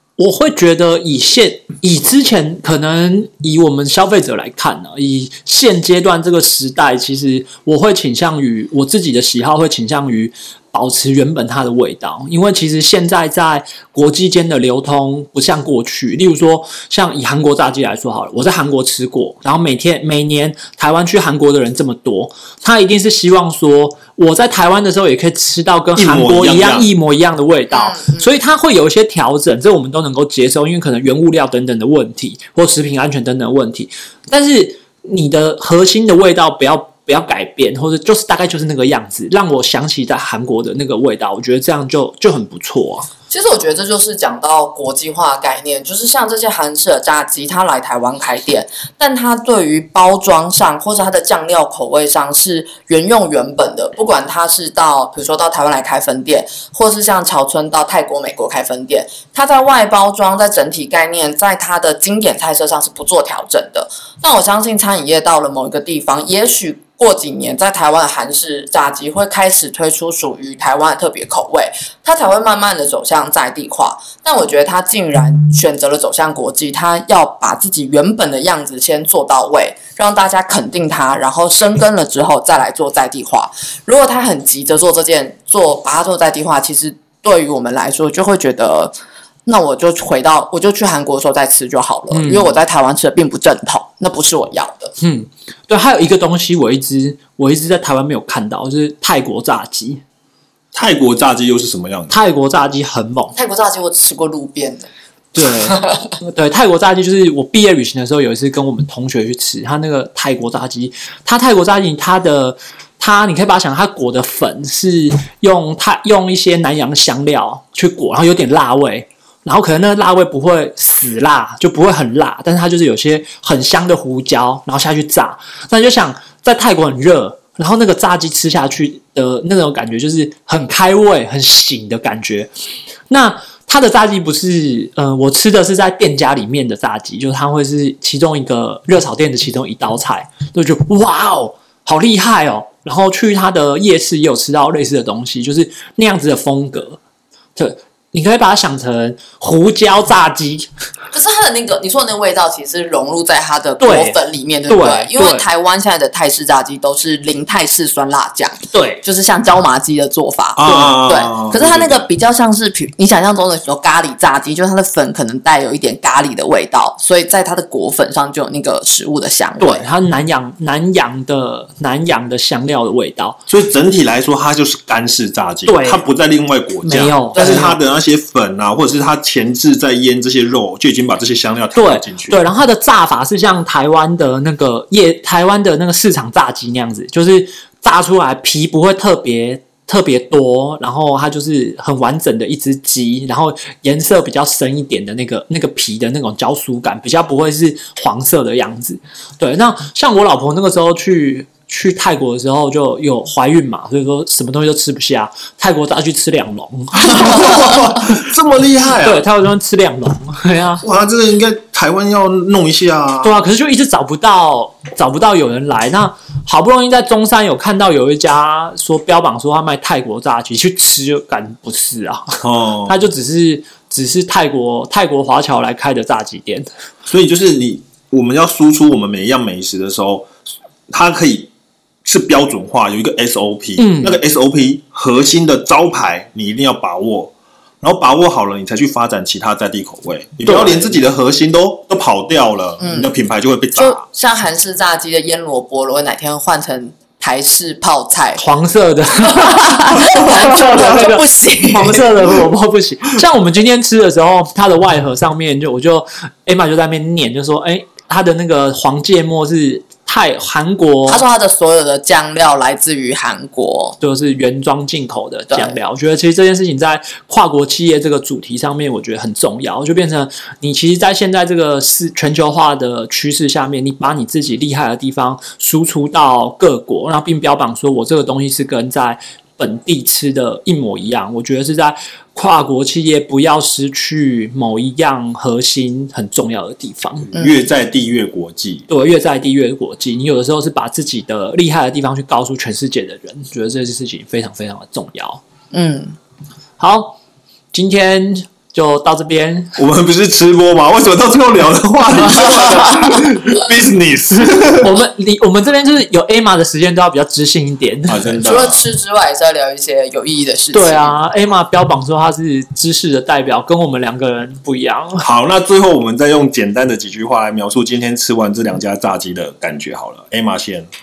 我会觉得以现以之前可能以我们消费者来看呢、以现阶段这个时代，其实我会倾向于我自己的喜好会倾向于保持原本它的味道，因为其实现在在国际间的流通不像过去，例如说像以韩国炸鸡来说好了，我在韩国吃过，然后每天每年台湾去韩国的人这么多，他一定是希望说我在台湾的时候也可以吃到跟韩国一模一样一模一样的味道，嗯嗯所以它会有一些调整，这我们都能够接受，因为可能原物料等等的问题，或食品安全等等的问题，但是你的核心的味道不要不要改变，或者就是大概就是那个样子，让我想起在韩国的那个味道，我觉得这样就就很不错啊。其实我觉得这就是讲到国际化的概念，就是像这些韩式的炸鸡，它来台湾开店，但它对于包装上或是它的酱料口味上是原用原本的，不管它是到比如说到台湾来开分店，或是像潮村到泰国、美国开分店，它在外包装、在整体概念、在它的经典菜色上是不做调整的。那我相信餐饮业到了某一个地方，也许。过几年，在台湾的韩式炸鸡会开始推出属于台湾的特别口味，它才会慢慢的走向在地化。但我觉得他竟然选择了走向国际，他要把自己原本的样子先做到位，让大家肯定他，然后生根了之后再来做在地化。如果他很急着做这件做，把它做在地化，其实对于我们来说就会觉得。那我就回到，我就去韩国的时候再吃就好了，嗯因为我在台湾吃的并不正统，那不是我要的。嗯，对，还有一个东西我一直我一直在台湾没有看到，就是泰国炸鸡。泰国炸鸡又是什么样的？泰国炸鸡很猛，泰国炸鸡我吃过路边的，对对，泰国炸鸡就是我毕业旅行的时候有一次跟我们同学去吃，他那个泰国炸鸡，他泰国炸鸡它的它你可以把它想，它裹的粉是用泰用一些南洋香料去裹，然后有点辣味。然后可能那个辣味不会死辣，就不会很辣，但是它就是有些很香的胡椒，然后下去炸。那你就想，在泰国很热，然后那个炸鸡吃下去的呃那种感觉，就是很开胃、很醒的感觉。那它的炸鸡不是，呃，我吃的是在店家里面的炸鸡，就是它会是其中一个热炒店的其中一道菜，就觉得哇哦，好厉害哦。然后去它的夜市也有吃到类似的东西，就是那样子的风格。对，你可以把它想成胡椒炸鸡，可是它的那个你说的那个味道，其实融入在它的果对粉里面，对不对因为对台湾现在的泰式炸鸡都是零泰式酸辣酱，对，就是像椒麻鸡的做法。啊对，可是它那个比较像是，比你想象中的有咖喱炸鸡，就是它的粉可能带有一点咖喱的味道，所以在它的果粉上就有那个食物的香味对，。它南洋南洋的南洋的香料的味道，所以整体来说，它就是干式炸鸡，对它不在另外裹没酱有，但是它的那些粉啊，或者是它前置在腌这些肉，就已经把这些香料调对进去。对，然后它的炸法是像台湾的那个夜台湾的那个市场炸鸡那样子，就是炸出来皮不会特别。特别多，然后它就是很完整的一只鸡，然后颜色比较深一点的那个那个皮的那种焦酥感，比较不会是黄色的样子。对，那像我老婆那个时候去去泰国的时候就有怀孕嘛，所以说什么东西都吃不下，泰国炸去吃两笼， 啊这么厉害对，啊！泰国东西吃两笼， 对啊。哇，这个应该台湾要弄一下啊。对啊，可是就一直找不到，找不到有人来。那好不容易在中山有看到有一家说标榜说他卖泰国炸鸡，去吃就感不是啊，哦，他就只是只是泰国泰国华侨来开的炸鸡店。所以就是你，我们要输出我们每一样美食的时候，它可以是标准化，有一个 SOP，、嗯，那个 SOP 核心的招牌你一定要把握，然后把握好了，你才去发展其他在地口味，你不要连自己的核心都都跑掉了，嗯你的品牌就会被就砸。像韩式炸鸡的腌萝卜，如果哪天换成台式泡菜 黄色的，黄色的那就不个。行。黄色的萝卜不行，像我们今天吃的时候，它的外盒上面就我就艾玛就在那边念，就说：“哎、它的那个黄芥末是泰韩国，他说他的所有的酱料来自于韩国，就是原装进口的酱料。我觉得其实这件事情在跨国企业这个主题上面，我觉得很重要，就变成你其实，在现在这个是全球化的趋势下面，你把你自己厉害的地方输出到各国，然后并标榜说我这个东西是跟在本地吃的一模一样。我觉得是在跨国企业不要失去某一样核心很重要的地方。嗯越在地越国际，对，越在地越国际。你有的时候是把自己的厉害的地方去告诉全世界的人，觉得这件事情非常非常的重要。嗯，好，今天就到这边，我们不是吃播吗？为什么到最后聊的话 题 business 我们你我们这边就是有 A 玛的时间都要比较知性一点。啊？真除了吃之外，也是要聊一些有意义的事情。对，啊，A 玛标榜说她是知识的代表，跟我们两个人不一样。好，那最后我们再用简单的几句话来描述今天吃完这两家炸鸡的感觉好了。Emma 先，